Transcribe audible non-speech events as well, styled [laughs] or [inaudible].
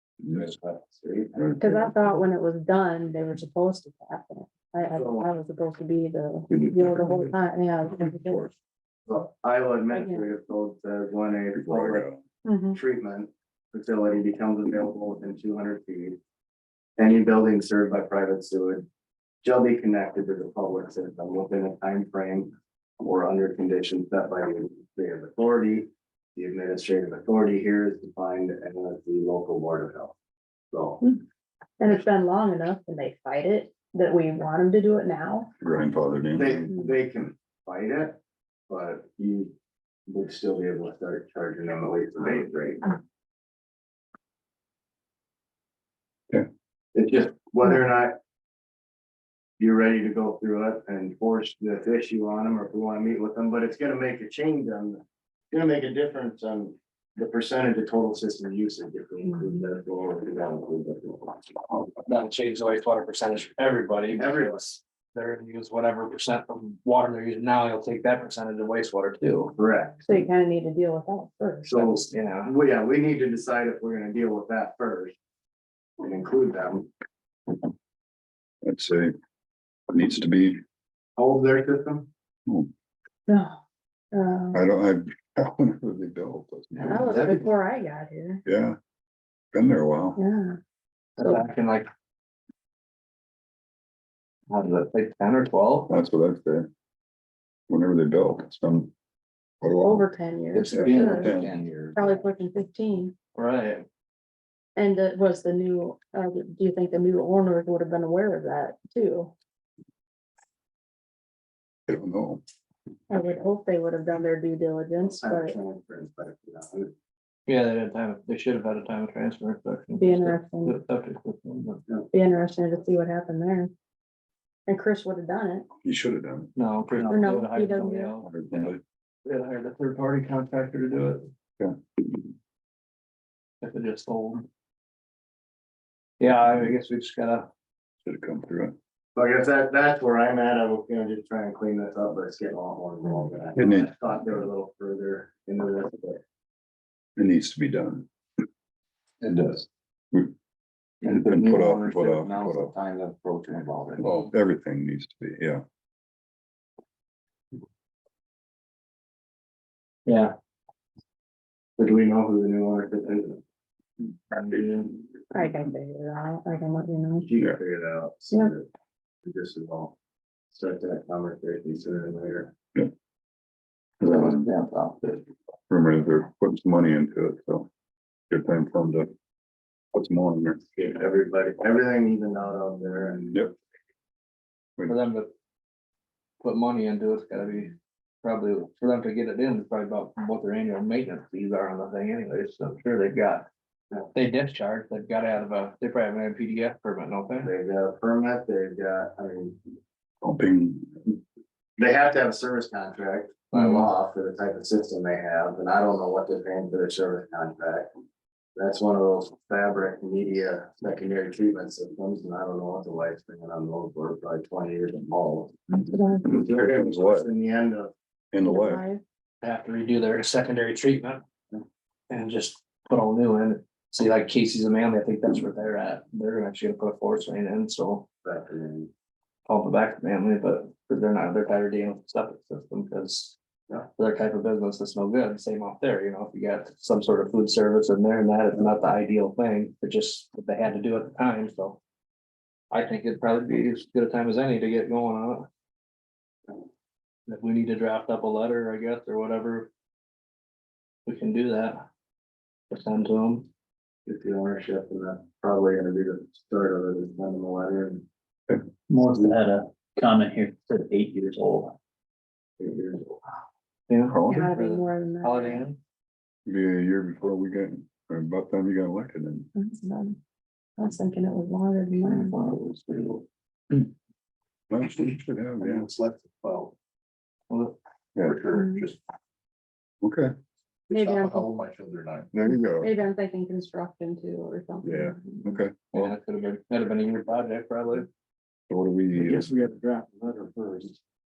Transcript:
mm, Cause Oh, I thought when it was done, they were supposed to tap it. I, I I was supposed to be the, you know, the whole time, yeah. Well, Iowa Administrative Code says when a public Mhm. treatment facility becomes available within two hundred feet. Any building served by private sewage shall be connected to the public system within a time frame or under conditions set by the administrative authority. The administrative authority here is defined as the local board of health. So And it's been long enough and they fight it, that we want them to do it now. grandfathered they, in. they can fight it, but you would still be able to start charging them at least the base rate. Yeah. It's just whether or not you're ready to go through it and force this issue on them, or if we wanna meet with them, but it's gonna make a change on, it's gonna make a difference on the percentage of total system usage if we include that goal or if we don't include that. That'll change the wastewater percentage for everybody. Everyone. because They're gonna use whatever percent of water they're using now, they'll take that percentage of wastewater too. Correct, So you kinda need to deal with that first. [sighs] so. Yeah, Well, yeah, we need to decide if we're gonna deal with that first. And include them, I'd say it needs to be, hold their system. No. Um, I don't, [laughs] I, whenever they built, those. that was That'd be- before I got here, yeah. Been there a while. yeah. back in like. How did that, like ten or twelve? That's what I'd say. Whenever they built, it's been. quite a while. Over ten years, It's Yeah. been Sure. like ten years. probably pushing fifteen. Right, And that was the new, uh, do you think the new owners would have been aware of that too? I don't know. I would hope they would have done their due diligence, Time but of transfer and stuff, you know, yeah, they didn't have, they should have had a time of transfer. inspection. be interesting. The septic system, but Be interesting to see what happened there. And Chris would have done it. You should have done. No, Chris. Or no, they hired PW. somebody else. it. They had hired a third party contractor to do it. Yeah. If it just sold. Yeah, I guess we just gotta, Should have come through it. So I guess that, that's where I'm at, I'm gonna just try and clean this up, but it's getting a lot more involved. than I It needs- Thought they were a little further into this, but. It needs to be done. It does. It's The been new put off, owners put Oh. didn't off, announce put the off. Time the approach involved. in it. Well, everything needs to be, yeah. yeah. but do we know who the new owner is? I can figure it out. I can let you know. You can figure it out. Yeah. Just as well. Start that conversation sooner than later. Um, Cause I wasn't down south, but Remember, they're putting some money into it, so. Good time for them to. Put some more in there. Get everybody, everything even out of there and. Yep. For them to. Put money into it, it's gotta be probably, for them to get it in, it's probably about what their annual maintenance fees are on the thing anyways, so I'm sure they've got. They discharge, they've got out of a, they probably have an PDF permit, don't they? They've got a permit, they've got, I mean, Pumping, they have to have a service contract by Hmm. Mhm. law for the type of system they have, and I don't know what they're paying for their service contract. That's one of those fabric media secondary treatment systems, and I don't know what the lifespan on those were, probably twenty years involved. Hmm, They're gonna be What? pushing the end of, in the way, have to redo their secondary treatment. And just put all new in, see like Casey's a man, I think that's where they're at, they're actually gonna put a force main in, so. that, and Call the back family, but but they're not, they're tired of dealing with septic system, because. Yeah. Their type of business is no good, same off there, you know, if you got some sort of food service in there and that is not the ideal thing, but just what they had to do at the time, so. I think it'd probably be as good a time as any to get going on it. If we need to draft up a letter, I guess, or whatever. We can do that. to Send to them. get the ownership, and that's probably gonna be the start of it, is sending a letter and Melissa had a comment here, said eight years old. eight years old. Yeah. probably Gotta be more than Holiday that. Inn. be a year before we got, or about time you got elected and. That's about- I was thinking it was longer than I that. thought it was pretty old. Well, you should have, yeah, It's left, well, Well, yeah, for sure, just. okay, Mm-hmm. Maybe I'm, How my children are. there you go, maybe I'm thinking construction too or something. Yeah. okay, Yeah, that could have been, that'd have been a year project probably. so what do we I need? guess we have to draft a letter first.